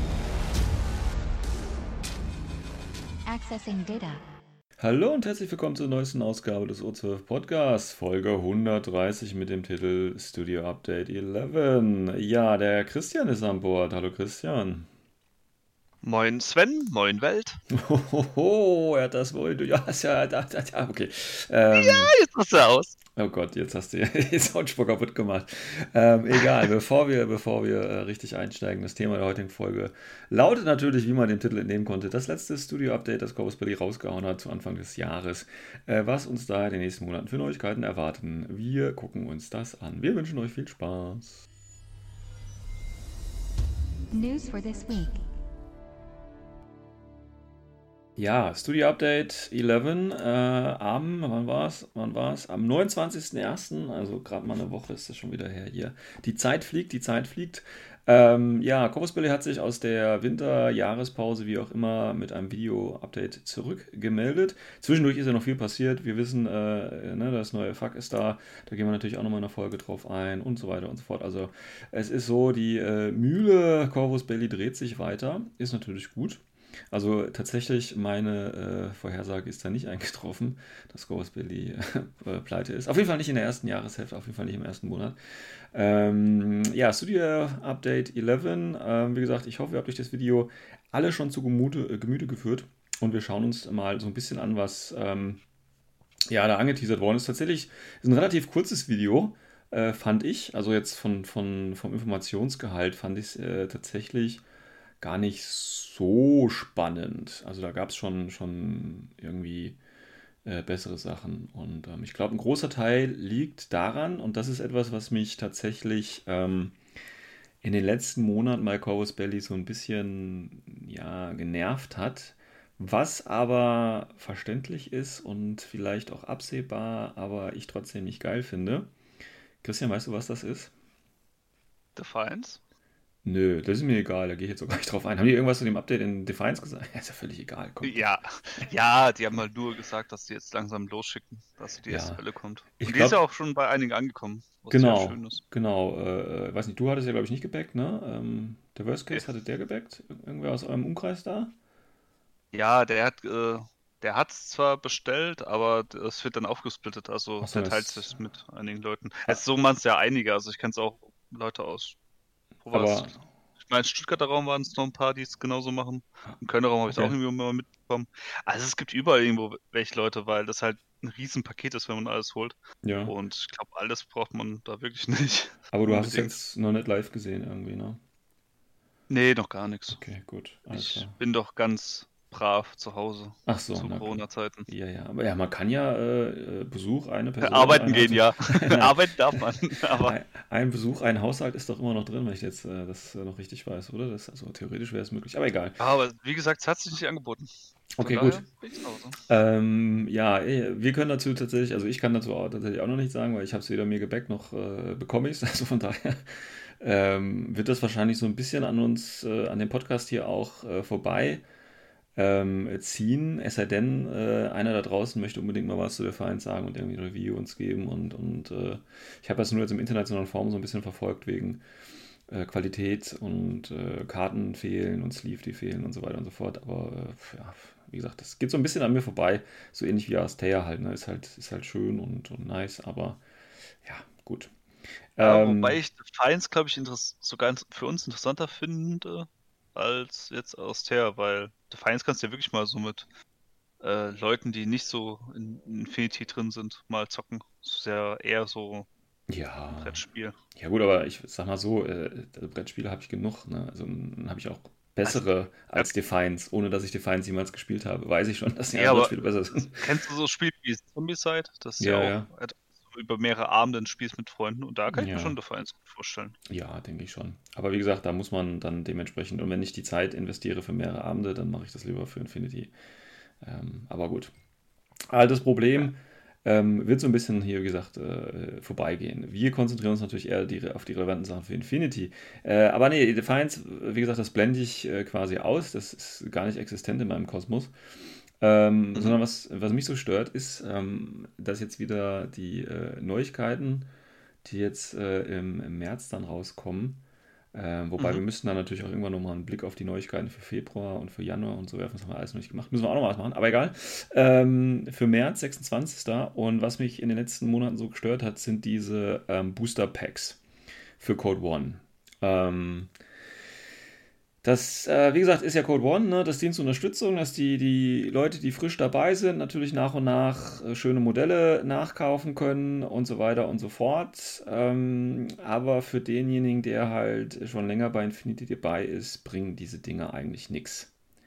Accessing data. Hallo und herzlich willkommen zur neuesten Ausgabe des O12 Podcasts, Folge 130 mit dem Titel Studio Update 11. Ja, der Christian ist an Bord. Hallo Christian. Moin Sven, moin Welt. Hohoho, er hat das wohl. Ja, ist ja, da, da, da, okay. Ähm, Ja, jetzt hast du aus. Oh Gott, jetzt hast du den Soundspur kaputt gemacht. Ähm, egal, bevor wir, bevor wir äh, richtig einsteigen, das Thema der heutigen Folge lautet natürlich, wie man dem Titel entnehmen konnte, das letzte Studio-Update, das Corvus Belly rausgehauen hat zu Anfang des Jahres. Äh, was uns da in den nächsten Monaten für Neuigkeiten erwarten. Wir gucken uns das an. Wir wünschen euch viel Spaß. News for this week. Ja, Studio Update 11 äh, am, wann war's? Wann war's? Am 29.01., also gerade mal eine Woche ist das schon wieder her hier. Die Zeit fliegt, die Zeit fliegt. Ähm, ja, Corvus hat sich aus der Winterjahrespause, wie auch immer, mit einem Video-Update zurückgemeldet. Zwischendurch ist ja noch viel passiert. Wir wissen, äh, ne, das neue Fuck ist da. Da gehen wir natürlich auch nochmal in einer Folge drauf ein und so weiter und so fort. Also es ist so, die äh, Mühle Corvus dreht sich weiter. Ist natürlich gut. Also tatsächlich, meine äh, Vorhersage ist da nicht eingetroffen, dass Corvus Belli äh, pleite ist. Auf jeden Fall nicht in der ersten Jahreshälfte, auf jeden Fall nicht im ersten Monat. Ähm, ja, Studio Update 11. Ähm, wie gesagt, ich hoffe, ihr habt euch das Video alle schon zu Gemüte, äh, Gemüte geführt und wir schauen uns mal so ein bisschen an, was ähm, ja, da angeteasert worden ist. Tatsächlich ist ein relativ kurzes Video, äh, fand ich. Also jetzt von, von, vom Informationsgehalt fand ich es äh, tatsächlich gar nicht so spannend. Also da gab es schon, schon irgendwie äh, bessere Sachen. Und ähm, ich glaube, ein großer Teil liegt daran, und das ist etwas, was mich tatsächlich ähm, in den letzten Monaten bei Corvus Belly so ein bisschen ja, genervt hat. Was aber verständlich ist und vielleicht auch absehbar, aber ich trotzdem nicht geil finde. Christian, weißt du, was das ist? Defiance? Nö, das ist mir egal, da gehe ich jetzt sogar nicht drauf ein. Haben die irgendwas zu dem Update in Defiance gesagt? Ja, ist ja völlig egal. Komm. Ja, ja, die haben halt nur gesagt, dass die jetzt langsam losschicken, dass die Ja. erste Welle kommt. Ich Und die ist ja auch schon bei einigen angekommen, was Genau, sehr schön ist. genau. Äh, weiß nicht, du hattest ja, glaube ich, nicht gebackt, ne? Ähm, der Worst Case hatte der gebackt? Irgendwer aus eurem Umkreis da? Ja, der hat, äh, der hat es zwar bestellt, aber es wird dann aufgesplittet, also so, der teilt sich mit einigen Leuten. Es so man es ja einige, also ich kenne es auch Leute aus. Wo? Aber Ich meine, Stuttgarter Raum waren es noch ein paar, die es genauso machen. Im Kölner Raum habe ich es Okay. auch irgendwie mal mitbekommen. Also es gibt überall irgendwo welche Leute, weil das halt ein Riesenpaket ist, wenn man alles holt. ja. Und ich glaube, alles braucht man da wirklich nicht. Aber du hast es jetzt noch nicht live gesehen irgendwie, ne? Nee, noch gar nichts. Okay, gut. Alles Ich klar. bin doch ganz brav zu Hause Ach so, zu. Corona-Zeiten. Ja, ja. Aber ja, man kann ja äh, äh, Besuch, eine Person. Arbeiten gehen, ja. Arbeiten darf man, aber Ein, Besuch, ein Haushalt ist doch immer noch drin, wenn ich jetzt äh, das äh, noch richtig weiß, oder? Das, also theoretisch wäre es möglich, aber egal. aber wie gesagt, es hat sich nicht angeboten. Von Okay, gut. Ähm, ja, eh, wir können dazu tatsächlich, also ich kann dazu auch, tatsächlich auch noch nicht sagen, weil ich habe es weder mir gebackt noch äh, bekomme ich es. Also von daher ähm, wird das wahrscheinlich so ein bisschen an uns, äh, an dem Podcast hier auch äh, vorbei ähm, ziehen. Es sei denn, äh, einer da draußen möchte unbedingt mal was zu der Verein sagen und irgendwie ein Review uns geben. Und, und äh, ich habe das nur jetzt im internationalen Form so ein bisschen verfolgt wegen äh, Qualität und äh, Karten fehlen und Sleeve, die fehlen und so weiter und so fort. Aber äh, ja, wie gesagt, das geht so ein bisschen an mir vorbei. So ähnlich wie Astea halt. Ne? Ist halt, ist halt schön und, und nice, aber ja, gut. Ja, Ähm, wobei ich Defiance, glaube ich, sogar für uns interessanter finde als jetzt Austere, weil Defiance kannst du ja wirklich mal so mit äh, Leuten, die nicht so in Infinity drin sind, mal zocken. Das ist ja eher so ja, ein Brettspiel. ja gut, aber ich sag mal so, äh, also Brettspiele habe ich genug. Ne? Also dann habe ich auch bessere als Defiance, ohne dass ich Defiance jemals gespielt habe. Weiß ich schon, dass die Ja, anderen Spiele besser sind. Kennst du so Spiele wie Zombicide? Das ist Ja, ja, ja. auch du über mehrere Abende ein Spielst mit Freunden und da kann ich Ja. mir schon Defiance gut vorstellen. Ja, denke ich schon. Aber wie gesagt, da muss man dann dementsprechend, und wenn ich die Zeit investiere für mehrere Abende, dann mache ich das lieber für Infinity. Ähm, aber gut. Altes Problem. ähm, wird so ein bisschen hier, wie gesagt, äh, vorbeigehen. Wir konzentrieren uns natürlich eher die, auf die relevanten Sachen für Infinity. Äh, aber nee, Defiance, wie gesagt, das blende ich äh, quasi aus. Das ist gar nicht existent in meinem Kosmos. Ähm, mhm. Sondern was, was mich so stört, ist, ähm, dass jetzt wieder die äh, Neuigkeiten, die jetzt äh, im, im, März dann rauskommen, äh, wobei mhm. wir müssten dann natürlich auch irgendwann nochmal einen Blick auf die Neuigkeiten für Februar und für Januar und so werfen. Das haben wir alles noch nicht gemacht. Müssen wir auch noch was machen, aber egal. Ähm, für März, 26. Und was mich in den letzten Monaten so gestört hat, sind diese ähm, Booster Packs für Code One. Ähm, das, äh, wie gesagt, ist ja Code One, ne? das dient zur Unterstützung, dass die, die Leute, die frisch dabei sind, natürlich nach und nach äh, schöne Modelle nachkaufen können und so weiter und so fort. Ähm, aber für denjenigen, der halt schon länger bei Infinity dabei ist, bringen diese Dinge eigentlich nichts.